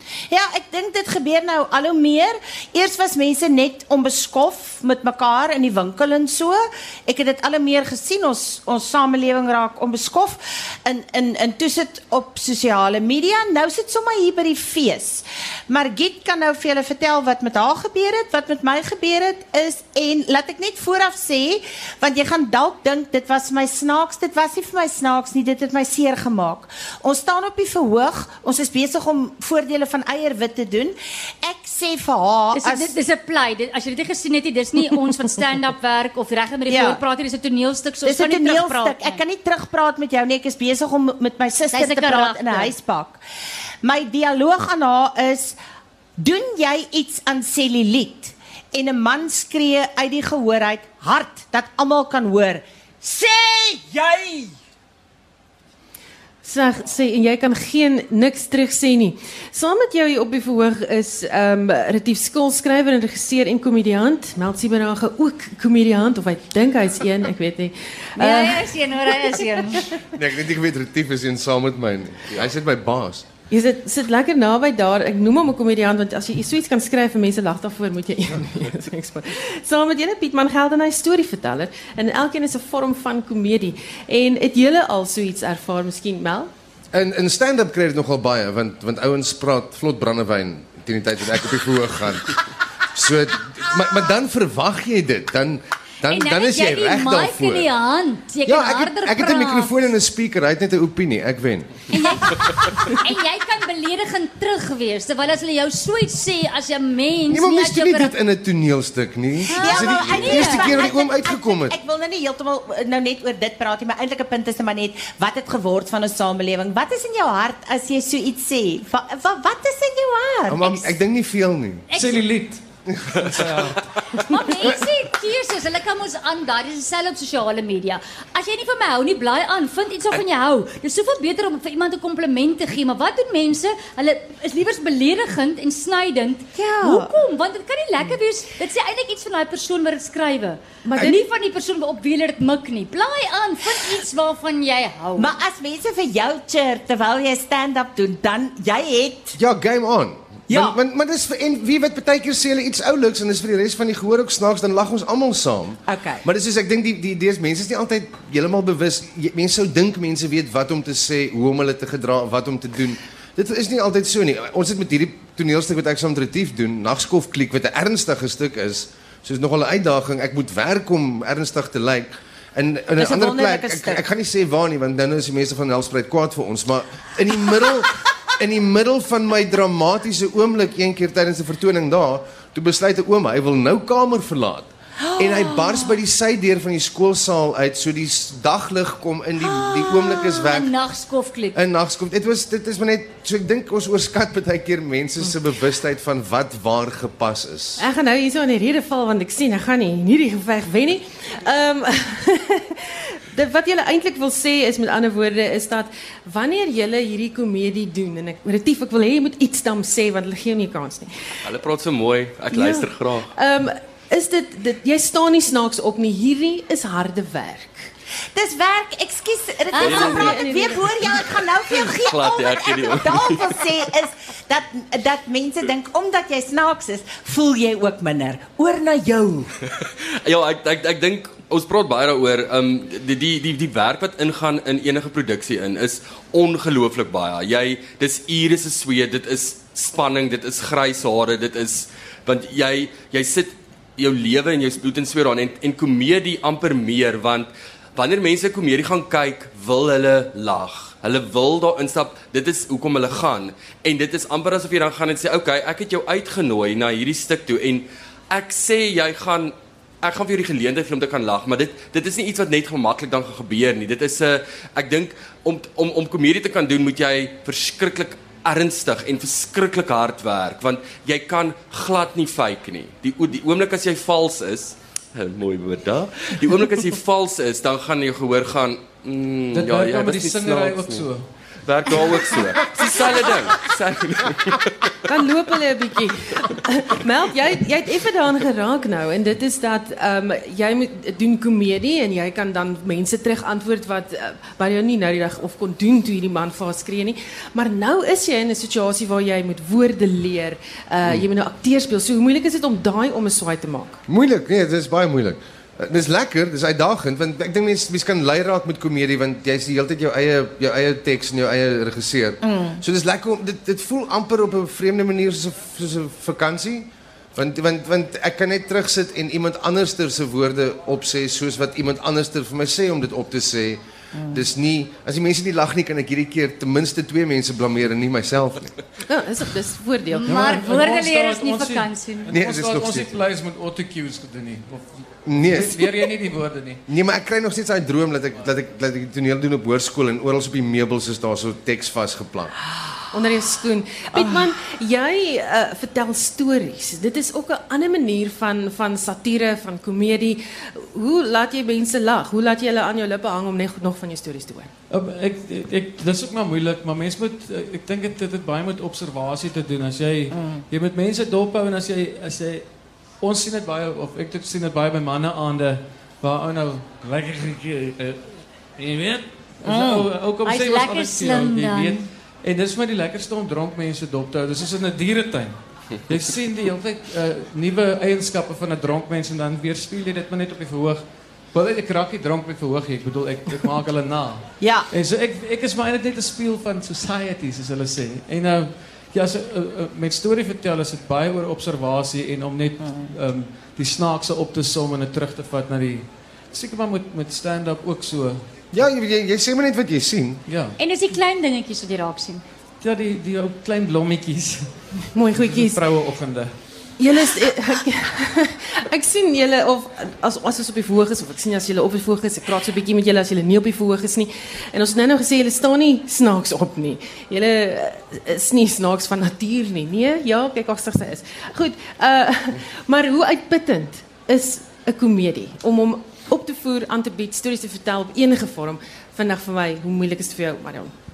Ja, ek dink dit gebeur nou al hoe meer. Eers was mense net onbeskof met mekaar in die winkel en so. Ek het dit al hoe meer gesien ons ons samelewing raak onbeskof in in in toe sit op sosiale media. Nou sit sommer hier by die fees. Maar Giet kan nou vir julle vertel wat met haar gebeur het, wat met my gebeur het is en laat ek net vooraf sê want jy gaan dalk dink dit was my snaaks, dit was nie vir my snaaks nie, dit het my seer gemaak. Ons staan op die verhoog, ons is besig om voordele van eierwit te doen. Ek sê vir haar Dis dis dis 'n play. Dit, as jy dit nie gesien het nie, dis nie ons wat stand-up werk of reg met die Ja. ja. praat hier, dis 'n toneelstuk. So ons kan nie terugpraat Ek kan nie terugpraat met jou nie. Ek is besig om met my suster te praat in 'n huispak. My dialoog aan haar is: "Doen jy iets aan selluliet?" En 'n man skree uit die gehoor uit, hard dat almal kan hoor. "Sê jy!" Sê sê en jy kan geen niks terug sê nie. Saam met jou hier op die verhoog is ehm um, Retief skoolskrywer en regisseur en komediant. Meltsie Berage ook komediant of hy dink hy's een, ek weet nie. Nee, Uh, hy is een, hoor, hy is een. Nee, ek weet nie weet retief is een saam met my. nie. Hy sit my baas. Jy sit sit lekker naby daar. Ek noem hom 'n komediant want as jy so iets kan skryf en mense lag daarvoor, moet jy een. Saam met julle Pietman Geldenhuys storieverteller en elkeen is 'n vorm van komedie. En het julle al so iets ervaar miskien Mel? En in stand-up kry dit nogal baie want want ouens praat vlot brandewyn teen die tyd wat ek op die verhoog gaan. So maar maar dan verwag jy dit. Dan dan dan, dan is jy reg daarvoor. die hand. Jy Ja, kan ek het, harder ek het 'n praat. mikrofoon en 'n speaker. Hy het net 'n opinie. Ek wen. En jy kan beledigend terug wees terwyl as hulle jou so iets sê as 'n mens Nee, maar nie as jou nie dit in 'n toneelstuk nie. Ja, Dis maar die nee, eerste keer wat ek- die oom ek- uitgekom het. Ek, ek wil nou nie heeltemal eh, nou net oor dit praat nie, maar eintlik 'n punt is maar net wat het geword van ons samelewing? Wat is in jou hart as jy so iets sê? Wat wat, wat is in jou hart? Maar ek dink nie veel nie. Celluliet. Maar mense keuses. Hulle kan ons aan daai dis dieselfde op sosiale media. As jy nie van my hou nie, blaai aan. Vind iets waarvan jy hou. Dis soveel beter om vir iemand 'n kompliment te gee, maar wat doen mense? Hulle is liewer beledigend en snydend. Ja. Hoekom? Want dit kan nie lekker wees. Dit sê eintlik iets van daai persoon wat dit skrywe. Maar dit- nie van die persoon op wie hulle dit mik nie. Blaai aan. Vind iets waarvan jy hou. Maar as mense vir jou cheer terwyl jy stand-up doen, dan jy het Ja, game on. Ja. Want, want maar dis vir en wie weet baie keer sê hulle iets ouliks en dis vir die res van die gehoor ook snaaks dan lag ons almal saam. Okay. Maar dis soos ek dink die die idees mense is nie altyd heeltemal bewus. Mense sou dink mense weet wat om te sê, hoe om hulle te gedra, wat om te doen. Dit is nie altyd so nie. Ons het met hierdie toneelstuk wat ek saam met Retief doen, Nagskof Klik wat 'n ernstige stuk is. So is nogal 'n uitdaging. Ek moet werk om ernstig te lyk. In in 'n Dis ander plek. Ek, stuk. ek gaan nie sê waar nie want dan is die mense van Nelspruit kwaad vir ons, maar in die middel in die middel van my dramatiese oomblik een keer tydens 'n vertoning daar, toe besluit 'n oom hy wil nou kamer verlaat. En hy bars by die sydeur van die skoolsaal uit, so die daglig kom in die die oomblik is weg. 'n nagskofklik. In nagskof. Dit was dit is maar net so ek dink ons oorskat baie keer mense se bewustheid van wat waar gepas is. Ek gaan nou hierso in die rede val want ek sien ek gaan nie in hierdie geveg wen nie. Ehm Wat jy eintlik wil sê is met ander woorde is dat wanneer jy hierdie komedie doen en ek retief ek wil hê jy moet iets dan sê want hulle gee nie kans nie. Hulle praat so mooi. Ek luister Ja. graag. Ehm is dit dit jy staan nie snaaks op nie. Hierdie is harde werk. Dis werk. Ekskuus, dit Ah, is praat nee, ek nee. hoor jou. Ek gaan nou vir jou gee. Glad ek gee om. daar wil sê is dat dat mense dink omdat jy snaaks is, voel jy ook minder. Oor na jou. Ja, ek ek ek dink ons praat baie daaroor. Um die die die die werk wat ingaan in enige produksie in is ongelooflik baie. Jy dis ure se sweet, dit is spanning, dit is grys hare, dit is want jy jy sit jou lewe en jou bloed en sweet daarin en en komedie amper meer want wanneer mense komedie gaan kyk, wil hulle lag. Hulle wil daar instap. Dit is hoekom hulle gaan en dit is amper asof jy dan gaan en sê, "Oké, okay, ek het jou uitgenooi na hierdie stuk toe en ek sê jy gaan ek gaan vir jou die geleentheid gee om te kan lag, maar dit dit is nie iets wat net gemaklik dan gaan gebeur nie. Dit is 'n uh, ek dink om om om komedie te kan doen, moet jy verskriklik ernstig en verskriklik hard werk want jy kan glad nie fake nie. Die die oomblik as jy vals is, mooi woord daar. Die oomblik as jy vals is, dan gaan jy gehoor gaan mm, Dit ja, dan met die singery ook nie. so. Werk daar ook so. Dis dieselfde ding. Dan loop hulle 'n bietjie. Mel, jy jy het effe daaraan geraak nou en dit is dat ehm um, jy moet doen komedie en jy kan dan mense terug antwoord wat uh, wat jy nie nou die dag of kon doen toe hierdie man vir haar skree nie. Maar nou is jy in 'n situasie waar jy moet woorde leer. Uh jy moet nou akteur speel. So hoe moeilik is dit om daai om 'n swaai te maak? Moeilik, nee, dit is baie moeilik. Uh, Dis lekker, dis uitdagend want ek dink mense mense kan lei raak met komedie want jy's die hele tyd jou eie jou eie teks en jou eie regisseur. Mm. So dis lekker om dit dit voel amper op 'n vreemde manier soos 'n soos 'n vakansie. Want want want ek kan net terugsit en iemand anderster se woorde opsê soos wat iemand anderster vir my sê om dit op te sê. Mm. Dis nie as die mense nie lag nie kan ek hierdie keer ten minste twee mense blameer en nie myself nie. Ja, dis dis voordeel. Maar in woorde leer is nie vakansie nie. Nee, is staat nog ons het steeds- pleis met autocues gedoen nie. Of Nee. leer jy nie die woorde nie. Nee, maar ek kry nog steeds daai droom dat ek dat ek dat ek toneel doen op hoërskool en oral op die meubels is daar so teks vasgeplant. Onder jou skoen. Pietman, jy uh, vertel stories. Dit is ook 'n ander manier van van satire, van komedie. Hoe laat jy mense lag? Hoe laat jy hulle aan jou lippe hang om net nog van jou stories te hoor? Um, ek ek, ek dis ook maar moeilik, maar mens moet eh, ek dink dit dit het baie met observasie te doen. As jy Mm. jy moet mense dophou en as jy as jy ons sien dit baie of ek dit sien dit baie by manne aande waar ou nou lekker uh, jy weet as Mm. ou ou kom Hy's sê was lekker alles slim jy dan. weet. En dis vir die lekkerste om dronk mense dop te hou. Dis soos in 'n dieretuin. Jy sien die hele tyd uh, nuwe eienskappe van 'n dronk mens en dan weerspieël jy dit maar net op die verhoog. Wel ek raak nie dronk op die verhoog nie. Ek bedoel ek ek maak hulle na. Ja. En so ek ek is maar eintlik net 'n spieël van society soos hulle sê. En nou ja, so uh, uh, met storie vertel is dit baie oor observasie en om net ehm um, die snaakse op te som en dit terug te vat na die seker maar met met stand-up ook so. Ja, jy jy, jy sê maar net wat jy sien. Ja. En dis die klein dingetjies wat jy raak sien. Ja, die die ou klein blommetjies. Mooi goedjies. Vroueoggende. Julle is ek, ek sien julle of as as ons op die verhoog is of ek sien as julle op die verhoog is, ek praat so 'n bietjie met julle as julle nie op die verhoog is nie. En ons het nou nou gesê julle staan nie snaaks op nie. Julle eh, is nie snaaks van natuur nie. Nee, ja, kyk agter sy is. Goed, uh maar hoe uitputtend is 'n komedie om hom op te voer, aan te bied, stories te vertel op enige vorm. Vandag vir my, hoe moeilik is dit vir jou, Marion?